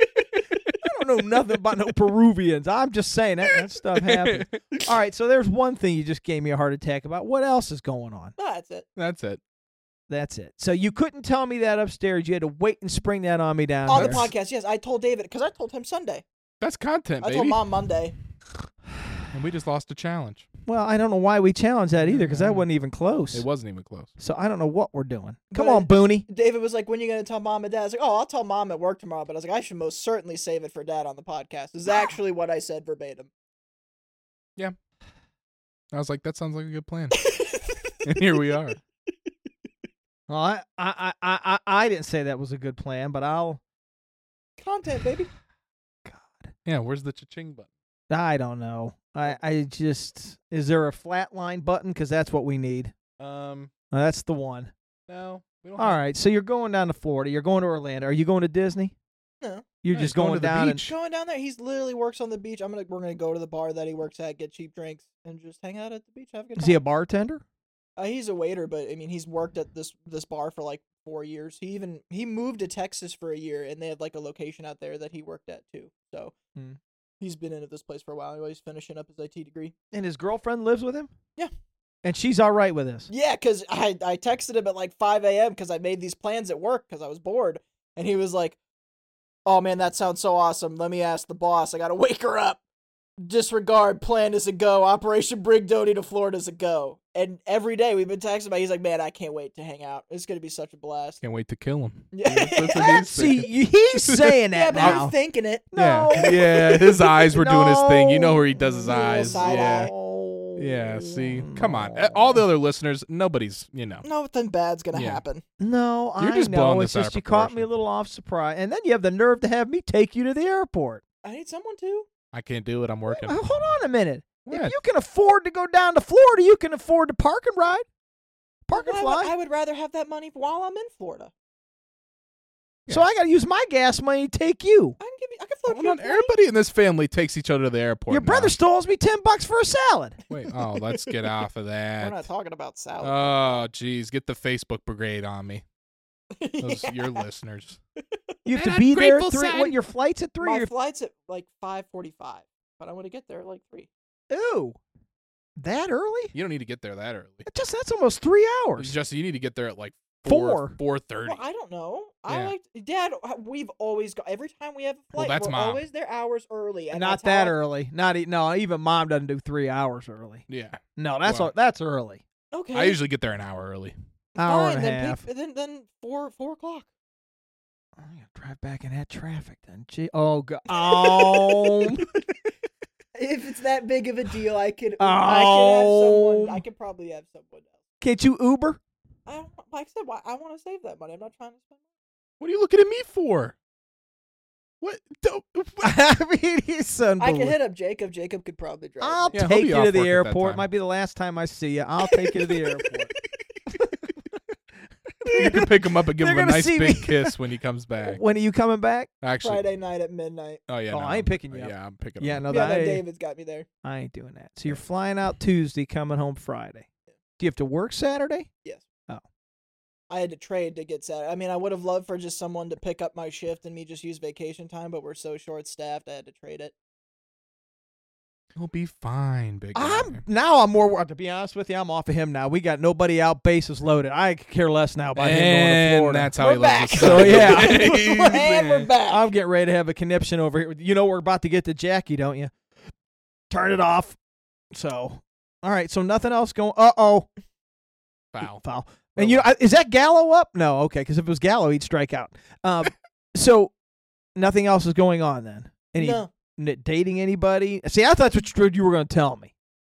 don't know nothing about no Peruvians. I'm just saying that, that stuff happens. All right, so there's one thing you just gave me a heart attack about. What else is going on? No, that's it. That's it. That's it. So you couldn't tell me that upstairs. You had to wait and spring that on me down On the there. podcast, yes, I told David because I told him Sunday. That's content, I baby. told Mom Monday. And we just lost a challenge. Well, I don't know why we challenged that either because that wasn't even close. It wasn't even close. So I don't know what we're doing. Come But on, it- Booney. David was like, "When you gonna tell Mom and Dad?" I was like, "Oh, I'll tell Mom at work tomorrow." But I was like, "I should most certainly save it for Dad on the podcast." This Is actually what I said verbatim. I was like, that sounds like a good plan. and here we are. Well, I, I, I, I, I didn't say that was a good plan, but I'll. Content, baby. Yeah, where's the cha-ching button? I don't know. I, I just. Is there a flat line button? Because that's what we need. Um, Uh, that's the one. no. We don't All right. So you're going down to Florida. You're going to Orlando. Are you going to Disney? No. You're No, he's just going going, to the down beach. Going down there, he's literally works on the beach. I'm gonna we're gonna go to the bar that he works at, get cheap drinks, and just hang out at the beach. Have a good and. time. Is he a bartender? Uh, he's a waiter, but I mean, he's worked at this this bar for like four years. He even he moved to Texas for a year, and they had like a location out there that he worked at too. So Hmm. he's been in at this place for a while. Anyway, he's finishing up his IT degree. And his girlfriend lives with him? Yeah. And she's all right with this. Yeah, because I I texted him at like five a.m. because I made these plans at work because I was bored, and he was like, "Oh man, that sounds so awesome. Let me ask the boss. I gotta wake her up." Disregard plan is a go. Operation Brig Doty to Florida is a go. And every day we've been texting about. it. He's like, man, I can't wait to hang out. It's gonna be such a blast. Can't wait to kill him. Yeah. That's what he's See, saying. you- he's saying Yeah, that but now. I'm thinking it. no. Yeah. yeah, his eyes were doing his thing. You know where he does his No. eyes. Side Yeah. eye. Yeah, see. Come on. Uh, All the other listeners, nobody's, you know. Nothing bad's gonna Yeah. happen. No, You're I just blowing know. It's this out of just you caught me a proportion. little off surprise, and then you have the nerve to have me take you to the airport. I need someone to. I can't do it. I'm working. Well, Hold on a minute. What? If you can afford to go down to Florida, you can afford to park and ride, park and I fly. would, I would rather have that money while I'm in Florida. So I got to use my gas money to take you. I can give you. I can float Hold you. on. Everybody in this family takes each other to the airport. Your now. brother still owes me ten bucks for a salad. Wait. Oh, let's get off of We're not that. talking about salad. Oh, geez. Get the Facebook brigade on me. Uh, Those Yeah. your listeners. You have Man, to be there ungrateful at three. son. What your flight's at three? My Your, flight's at like five forty-five, but I want to get there at like three. ooh, that early? You don't need to get there that early. Just that's almost three hours. Justin, you need to get there at like Four. four thirty. Well, I don't know. I Yeah. like Dad. uh, We've always got every time we have a Well, flight. that's we're Mom. always there hours early. And Not that's how that I- early. Not e- no. Even mom doesn't do three hours early. yeah, No, that's Wow. a- that's early. Okay. I usually get there an hour early. Hour fine, and a then half. Pick, then then four four o'clock. I'm gonna drive back in that traffic then. Gee, oh god. Oh, If it's that big of a deal, I could. Oh. I could probably have someone else. can't you Uber? I don't like I said. Why I want to save that money. I'm not trying to spend. What are you looking at me for? What? Don't, I mean, it's I unbelievable. could hit up Jacob. Jacob could probably drive. I'll me. Yeah, he'll take be you off to the work at that airport. time. Might be the last time I see you. I'll take you to the airport. You can pick him up and give They're him a gonna nice see big me. kiss when he comes back. When are you coming back? Actually, Friday night at midnight. oh yeah. Oh, no, I ain't picking you yeah, up. I'm picking. Yeah, him no, up. yeah, that, no, I- David's got me there. I ain't doing that. So you're flying out Tuesday, coming home Friday. Do you have to work Saturday? I had to trade to get Saturday. I mean, I would have loved for just someone to pick up my shift and me just use vacation time, but we're so short staffed. I had to trade it. He'll be fine, big. guy. I'm now. I'm more. wor- To be honest with you, I'm off of him now. We got nobody out, bases loaded. I could care less now about him going to And Florida. that's how We're he loves back. his So, son. yeah. and we're back. I'm getting ready to have a conniption over here. You know we're about to get to Jackie, don't you? Turn it off. So, all right. So nothing else going. Uh oh, Foul. foul. And you know, I- is that Gallo up? No, okay. Because if it was Gallo, he'd strike out. Um, so nothing else is going on then. Any no, n- dating anybody? See, I thought that's what you, you were going to tell me